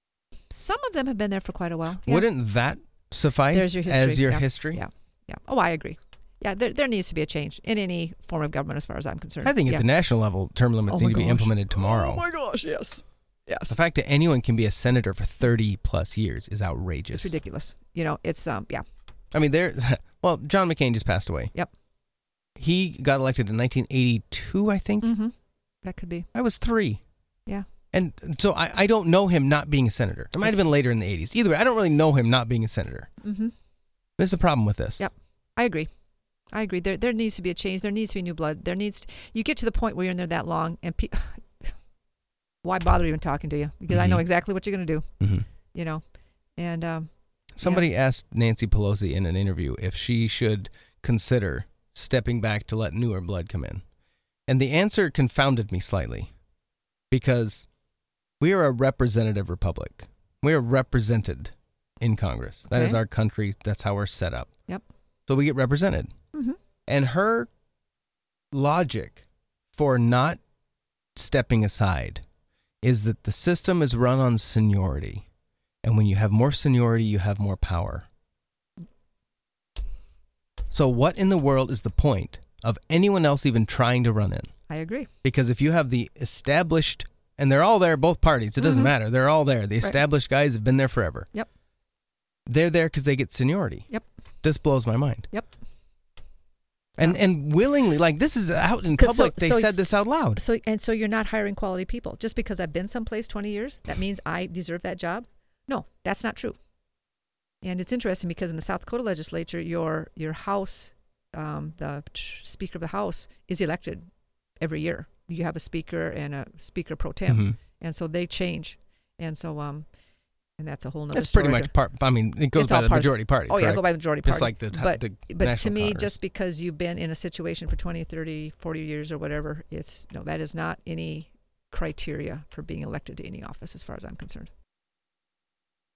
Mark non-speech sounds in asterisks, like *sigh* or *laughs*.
Some of them have been there for quite a while. Yeah. Wouldn't that suffice There's your as history, your yeah. history? Yeah. yeah. Oh, I agree. Yeah, there, there needs to be a change in any form of government, as far as I'm concerned. I think at yeah. the national level, term limits Oh need my to be gosh. implemented tomorrow. Oh my gosh! Yes. Yes. the fact that anyone can be a senator for 30 plus years is outrageous. It's ridiculous. You know, it's um, yeah, I mean, there, *laughs* well, John McCain just passed away. Yep. He got elected in 1982, I think. mm-hmm. that could be. I was three. Yeah. And so I, I don't know him not being a senator. It might have It's- been later in the 80s. Either way, I don't really know him not being a senator. Mm-hmm. There's a problem with this. Yep. I agree. I agree. There there needs to be a change. There needs to be new blood. There needs to, you get to the point where you're in there that long and pe- *sighs* why bother even talking to you? Because I know Mhm. exactly what you're going to do, Mm-hmm. you know. And um, Somebody asked Nancy Pelosi in an interview if she should consider stepping back to let newer blood come in. And the answer confounded me slightly because we are a representative republic. We are represented in Congress. That is Okay. our country. That's how we're set up. Yep. So we get represented. mhm. And her logic for not stepping aside is that the system is run on seniority. And when you have more seniority, you have more power. So, what in the world is the point of anyone else even trying to run in? I agree. Because if you have the established, and they're all there, both parties, it doesn't Mhm. matter. They're all there. The Right. established guys have been there forever. Yep. They're there because they get seniority. Yep. This blows my mind. Yep. And and willingly, like this is out in 'Cause so- public. they so said it's- this out loud. So and so you're not hiring quality people. Just because I've been someplace 20 years, that means I deserve that job? No, that's not true. And it's interesting because in the South Dakota legislature, your your house, um, the speaker of the house is elected every year. You have a speaker and a speaker pro tem, Mhm. and so they change. And so um, and that's a whole nother. That's pretty story much part. I mean, it goes It's by all the parts- majority party. there. Oh yeah, go correct? by the majority party. Just like the, but the but to National me Congress. just because you've been in a situation for 20 30 40 years or whatever it's no that is not any criteria for being elected to any office as far as i'm concerned